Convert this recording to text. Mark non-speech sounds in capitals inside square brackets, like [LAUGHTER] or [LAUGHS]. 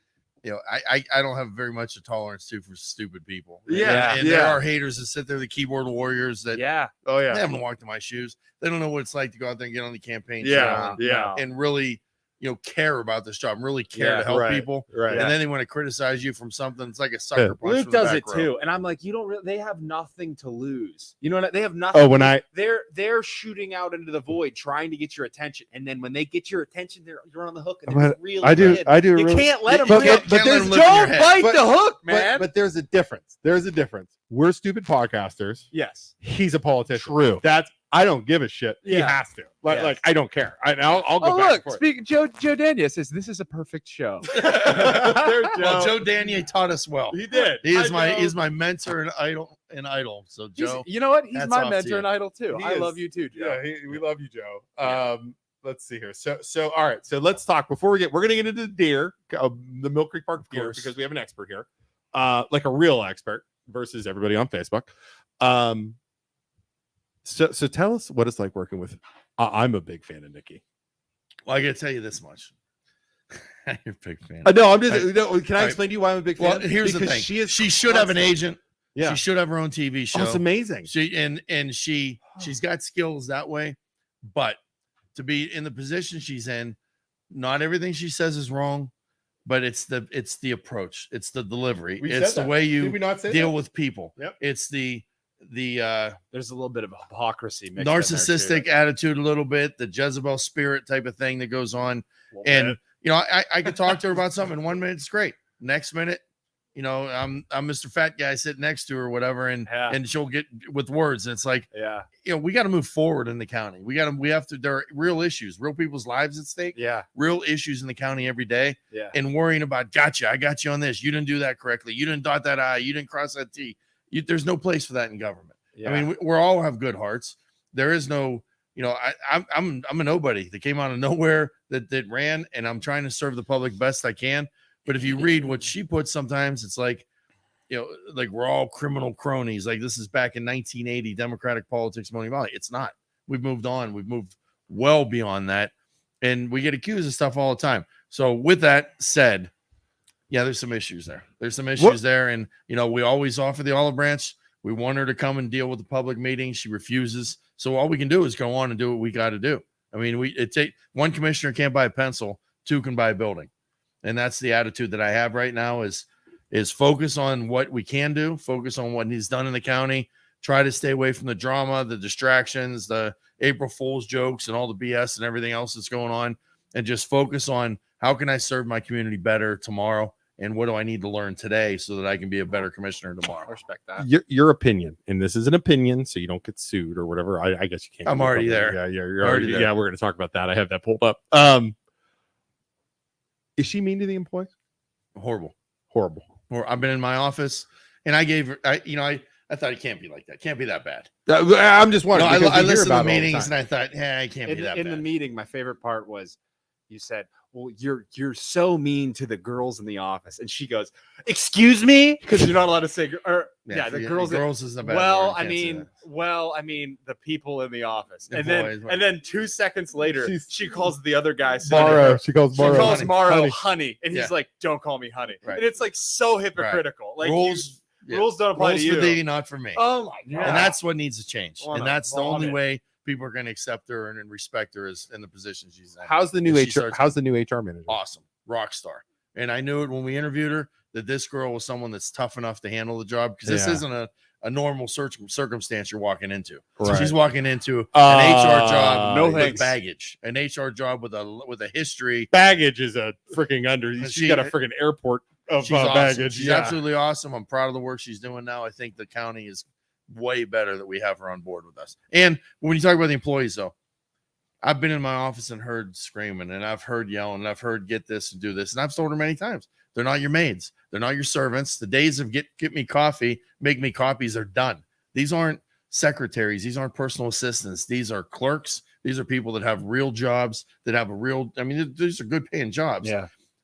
you know, I, I, I don't have very much a tolerance to for stupid people. And- Yeah, and, there yeah. are haters that sit there, the keyboard warriors that yeah, Oh they yeah. haven't walked in my shoes. They don't know what it's like to go out there and get on the campaign trail Yeah. and- Yeah. and, really, you know, care about this job, and really care Yeah, to help right. people. Right. And then they want to criticize you from something. It's like a sucker punch. Luke from the does it back row. too, and I'm like, you don't. Re- they have nothing to lose. You know what? I- They have nothing. Oh, when I they're they're shooting out into the void, trying to get your attention, and then when they get your attention, they're you're on the hook. And I'm they're gonna- really I do in. I do You really- can't let them. but, live. but, but Can't let there's them live in your don't head. bite Bite the the hook, man. but, but there's a difference. There's a difference. We're stupid podcasters. yes. He's a politician. True. That's I don't give a shit. He Yeah. has to. Like, Yeah. like I don't care. I, I'll, I'll go Oh back look, speak, Joe Joe Daniel says this is a perfect [LAUGHS] show. and forth. [LAUGHS] There's Well, Joe Danier taught us well. He did. He is I my know. is my mentor and idol and idol. So He's- Joe, you know what? He's hats my off to you. mentor and idol too. He I is. love you too, Joe. yeah, he, we love you, Joe. Um, let's see here. So, so all right. So let's talk before we get. We're gonna get into the deer, uh, the Mill Creek Park deer, course. because we have an expert here, uh, like a real expert versus everybody on Facebook. Um, so, so tell us what it's like working with. I, I'm a big fan of Nikki. well, I got to tell you this much. [LAUGHS] You're a big fan. Uh, no, I'm just. Right. No, can I Right. explain to you why I'm a big fan? Well, here's the Because thing. She is. she should have an constant. agent. Yeah. She should have her own TV show. Oh, it's amazing. She and and she she's got skills that way, but to be in the position she's in, not everything she says is wrong, but it's the it's the approach, it's the delivery, We it's the said that. way Did we you not say deal that? with people. Yep. It's the the uh There's a little bit of hypocrisy. mixed in there, too. narcissistic attitude a little bit, the Jezebel spirit type of thing that goes on. Little And bit. you know, I, I could talk to her about something. One minute it's great. Next minute, you know, I'm I'm Mr. Fat Guy sitting next to her or whatever, and Yeah. and she'll get with words. And it's like, yeah, you know, we got to move forward in the county. We got to we have to there are real issues, real people's lives at stake, yeah, real issues in the county every day, yeah. and worrying about gotcha, I got you on this. You didn't do that correctly. You didn't dot that I, you didn't cross that T. You, there's no place for that in government. yeah. I mean, we, we're all have good hearts. There is no, you know, I, I'm I'm I'm a nobody that came out of nowhere that that ran, and I'm trying to serve the public best I can. But if you read what she puts, sometimes it's like, you know, like we're all criminal cronies. Like this is back in 1980, Democratic politics, Money Valley. It's not. We've moved on. We've moved well beyond that, and we get accused of stuff all the time. So with that said, yeah, there's some issues there. There's some issues there, and you know, we always offer the olive branch. We want her to come and deal with the public meeting. She refuses. So all we can do is go on and do what we got to do. I mean, we it take one commissioner can't buy a pencil, two can buy a building. And that's the attitude that I have right now is is focus on what we can do, focus on what needs done in the county, try to stay away from the drama, the distractions, the April Fools jokes and all the BS and everything else that's going on and just focus on how can I serve my community better tomorrow and what do I need to learn today so that I can be a better commissioner I tomorrow. respect that. your, your opinion, and this is an opinion, so you don't get sued or whatever. I, I guess you can't. I'm get already there. something. Yeah, yeah, you're I'm already. already there. Yeah, we're gonna talk about that. I have that pulled up. Um, is she mean to the employees? Horrible. Horrible. or I've been in my office and I gave her, I, you know, I, I thought it can't be like that. Can't be that bad. Uh, I'm just No, wondering. I, because I we hear listened to about the it all the meetings and time. I thought, yeah, I can't be in, that in the bad. meeting my favorite part was you said well you're you're so mean to the girls in the office and she goes excuse me because you're not allowed to say gr- or yeah, the forget- girls, girls is the bad well word, i can't say mean that. well i mean the people in the office The and boys, then right. and then two seconds later She's- she calls the other guy sitting Morrow, there, she calls she Morrow. calls honey, Morrow honey, honey. and Yeah. he's like, "Don't call me honey," Right. and it's like so hypocritical. Like you- rules, yeah. rules don't apply rules to for you. thee, not for me. oh my god! And that's what needs to change. Wanna and that's the only vomit. way people are going to accept her and, and respect her is in the position she's in. How's the new If she HR? starts- How's the new HR manager? awesome, rock star. And I knew it when we interviewed her that this girl was someone that's tough enough to handle the job because this Yeah. isn't a, a normal search circumstance you're walking into. So Right. she's walking into an HR Uh, job no with thanks. baggage, an HR job with a with a history. Baggage is a freaking under. And She's she- got a freaking airport of She's uh, awesome. baggage. She's yeah. absolutely awesome. I'm proud of the work she's doing now. I think the county is way better that we have her on board with us. And when you talk about the employees, though, I've been in my office and heard screaming, and I've heard yelling, and I've heard get this and do this, and I've told her many times they're not your maids, they're not your servants. The days of get get me coffee, make me copies are done. These aren't secretaries. These aren't personal assistants. These are clerks. These are people that have real jobs, that have a real, I mean, th- these are good paying jobs. Yeah.